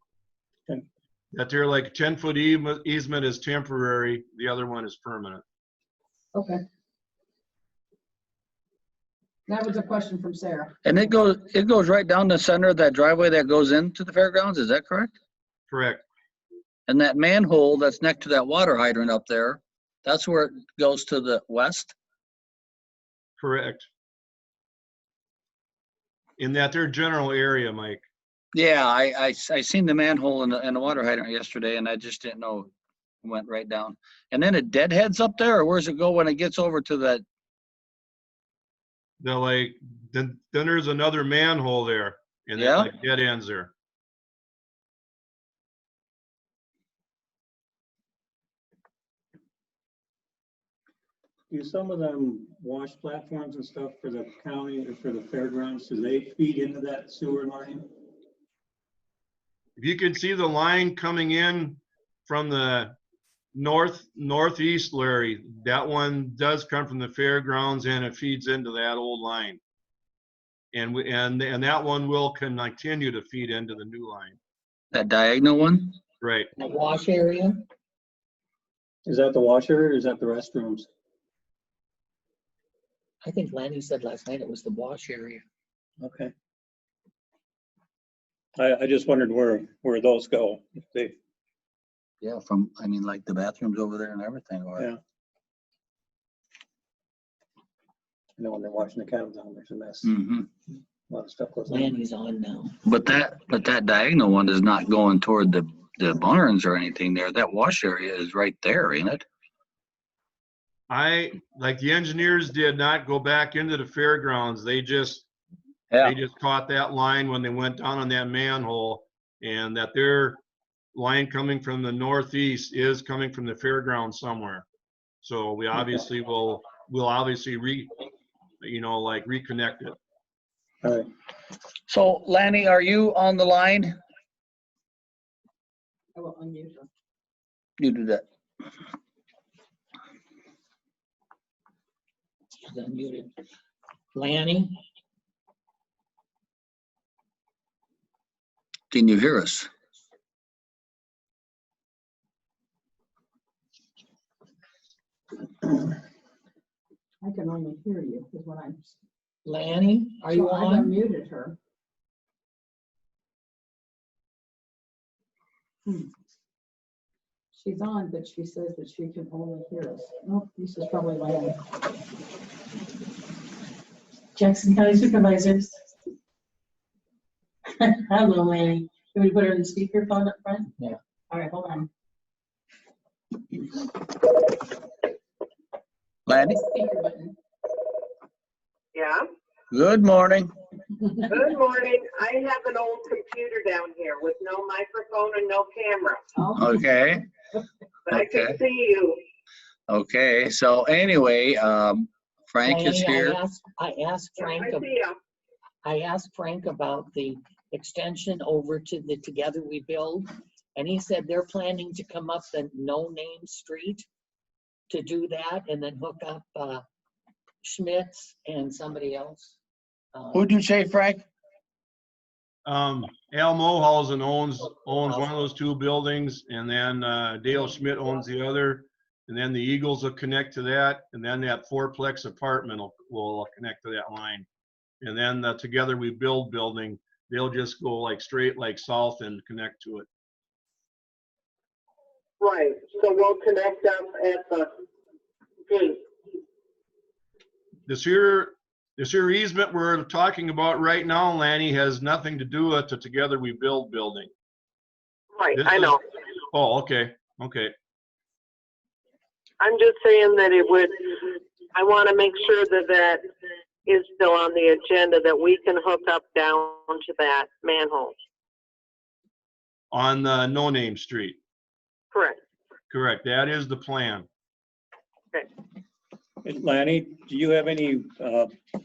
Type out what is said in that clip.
Okay. That they're like ten-foot easement is temporary, the other one is permanent. Okay. That was a question from Sarah. And it goes, it goes right down the center of that driveway that goes into the fairgrounds, is that correct? Correct. And that manhole that's next to that water hydrant up there, that's where it goes to the west? Correct. In that their general area, Mike. Yeah, I, I, s- I seen the manhole and the, and the water hydrant yesterday and I just didn't know, it went right down. And then it deadheads up there, or where's it go when it gets over to that? They're like, then, then there's another manhole there, and that Yeah. like dead ends there. Do some of them wash platforms and stuff for the county or for the fairgrounds? Do they feed into that sewer line? If you can see the line coming in from the north, northeast, Larry, that one does come from the fairgrounds and it feeds into that old line. And, we and, and that one will can continue to feed into the new line, That diagonal one? right? That wash area? Is that the washer or is that the restrooms? I think Lanny said last night it was the wash area. Okay. I, I just wondered where, where those go. If They, Yeah, from, I mean, like the bathrooms over there and everything, Yeah. or, you know, when they're washing the cattle down, there's a mess. Hmm. A Mhm. lot of stuff goes on. Lanny's on now. But that, but that diagonal one is not going toward the, the barns or anything there. That wash area is right there, ain't it? I, like the engineers did not go back into the fairgrounds. They just, they just caught that line when they went down on that manhole. And that their line coming from the northeast is coming from the fairground somewhere. So we obviously will, we'll obviously re, you know, like reconnect it. All right. So Lanny, are you on the line? I will unmute her. You do that. She's unmuted. Lanny, Can you hear us? I can only hear you is what I'm. Lanny, are you So I on? unmuted her. Hmm. She's on, but she says that she can only hear us. Nope, this is probably Lanny. Jackson County Supervisors. Hello, Lanny. Can we put her in the speakerphone up front? Yeah. All right, hold on. Lanny, Speaker button. Yeah, good morning. good morning. I have an old computer down here with no microphone and no camera, Oh, Okay, but I Okay. can see you. okay. So anyway, um, Frank is Lanny, I here. asked- I asked Frank, I ab- see you. I asked Frank about the extension over to the Together We Build. And he said they're planning to come up the No Name Street to do that and then hook up uh, Schmitz and somebody else. Uh, Who'd you say, Frank? Um, Al Mohausen owns, owns one of those two buildings and then, uh, Dale Schmidt owns the other. And then the Eagles will connect to that and then that fourplex apartment will, will connect to that line. And then the Together We Build building, they'll just go like straight like south and connect to it. Right, so we'll connect up at the gate. This here, this here easement we're talking about right now, Lanny, has nothing to do with the Together We Build building. Right, This I is- know. Oh, okay, okay. I'm just saying that it would, I want to make sure that that is still on the agenda, that we can hook up down to that manhole. On, uh, No Name Street. Correct. Correct. That is the plan. Lanny, do you have any, uh,